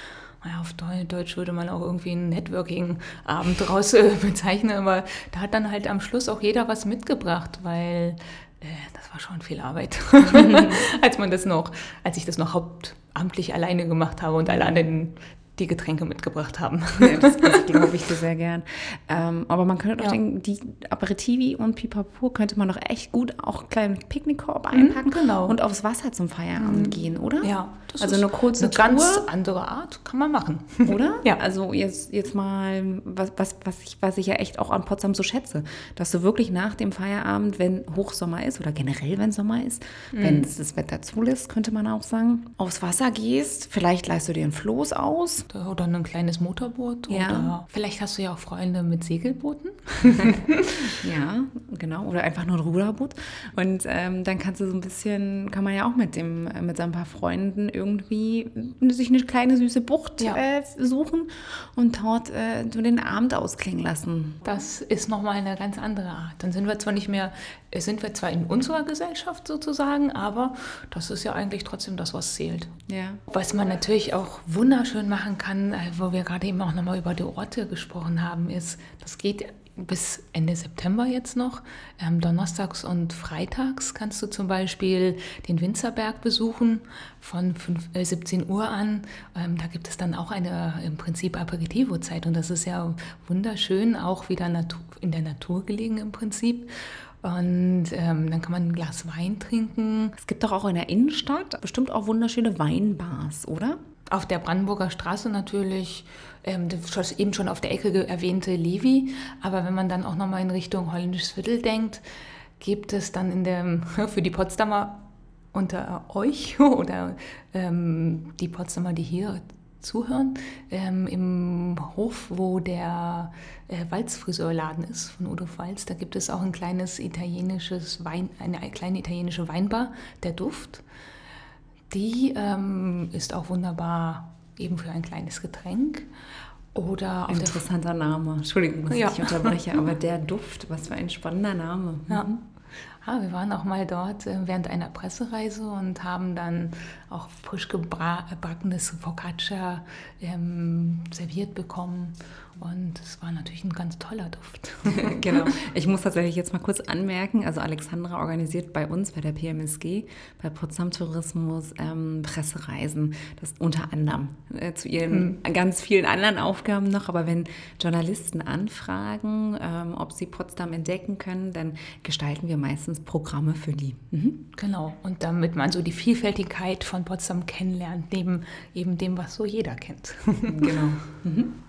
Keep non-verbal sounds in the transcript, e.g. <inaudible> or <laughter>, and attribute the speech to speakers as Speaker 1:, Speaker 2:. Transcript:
Speaker 1: naja, auf Deu- Deutsch würde man auch irgendwie einen Networking-Abend <laughs> draus äh, bezeichnen, aber da hat dann halt am Schluss auch jeder was mitgebracht, weil äh, das war schon viel Arbeit, <laughs> als man das noch, als ich das noch hauptamtlich alleine gemacht habe und alle anderen die Getränke mitgebracht haben. <laughs>
Speaker 2: Ja, das, das glaube ich dir sehr gern. Ähm, aber man könnte doch
Speaker 1: Ja.
Speaker 2: denken, die Aperitivi und Pipapo könnte man doch echt gut auch einen kleinen Picknickkorb einpacken
Speaker 1: genau.
Speaker 2: und aufs Wasser zum Feierabend gehen, oder?
Speaker 1: Ja, das
Speaker 2: also
Speaker 1: ist
Speaker 2: eine kurze
Speaker 1: eine
Speaker 2: Tour,
Speaker 1: ganz andere Art, kann man machen. <laughs>
Speaker 2: oder?
Speaker 1: Ja.
Speaker 2: Also jetzt, jetzt mal, was, was, was, ich, was ich ja echt auch an Potsdam so schätze, dass du wirklich nach dem Feierabend, wenn Hochsommer ist oder generell, wenn Sommer ist,
Speaker 1: Mhm.
Speaker 2: wenn es das Wetter zulässt, könnte man auch sagen, aufs Wasser gehst, vielleicht leihst du dir ein Floß aus,
Speaker 1: oder ein kleines Motorboot.
Speaker 2: Ja.
Speaker 1: Oder vielleicht hast du ja auch Freunde mit Segelbooten. <laughs>
Speaker 2: Ja, genau. Oder einfach nur ein Ruderboot. Und ähm, dann kannst du so ein bisschen, kann man ja auch mit dem, äh, mit seinen paar Freunden irgendwie sich eine kleine süße Bucht
Speaker 1: Ja.
Speaker 2: äh, suchen und dort äh, so den Abend ausklingen lassen.
Speaker 1: Das ist nochmal eine ganz andere Art. Dann sind wir zwar nicht mehr, sind wir zwar in unserer Gesellschaft sozusagen, aber das ist ja eigentlich trotzdem das, was zählt.
Speaker 2: Ja.
Speaker 1: Was man natürlich auch wunderschön machen kann, äh, wo wir gerade eben auch nochmal über die Orte gesprochen haben, ist, das geht bis Ende September jetzt noch. Ähm, donnerstags und freitags kannst du zum Beispiel den Winzerberg besuchen von 5, äh, 17 Uhr an. Ähm, da gibt es dann auch eine im Prinzip Aperitivo-Zeit und das ist ja wunderschön, auch wieder Natu in der Natur gelegen im Prinzip. Und ähm, dann kann man ein Glas Wein trinken.
Speaker 2: Es gibt doch auch in der Innenstadt bestimmt auch wunderschöne Weinbars, oder?
Speaker 1: Auf der Brandenburger Straße natürlich, ähm, eben schon auf der Ecke erwähnte Levi. Aber wenn man dann auch nochmal in Richtung Holländisches Viertel denkt, gibt es dann in dem, <laughs> für die Potsdamer unter euch <laughs> oder ähm, die Potsdamer, die hier zuhören, ähm, im Hof, wo der äh, Walzfriseurladen ist von Udo Walz, da gibt es auch ein kleines italienisches Wein, eine kleine italienische Weinbar, der Duft. Die ähm, ist auch wunderbar eben für ein kleines Getränk. Oder
Speaker 2: Interessanter Name. Entschuldigung, dass
Speaker 1: Ja.
Speaker 2: ich unterbreche, aber <laughs> der Duft, was für ein spannender Name.
Speaker 1: Ja. Ah, wir waren auch mal dort äh, während einer Pressereise und haben dann auch frisch gebackenes Focaccia ähm, serviert bekommen. Und es war natürlich ein ganz toller Duft. <laughs>
Speaker 2: genau. <laughs> Ich muss tatsächlich jetzt mal kurz anmerken, also Alexandra organisiert bei uns, bei der PMSG, bei Potsdam Tourismus ähm, Pressereisen. Das unter anderem äh, zu ihren ganz vielen anderen Aufgaben noch. Aber wenn Journalisten anfragen, ähm, ob sie Potsdam entdecken können, dann gestalten wir meistens Programme für die. Mhm.
Speaker 1: Genau. Und damit man so die Vielfältigkeit von Potsdam kennenlernt, neben eben dem, was so jeder kennt.
Speaker 2: Genau.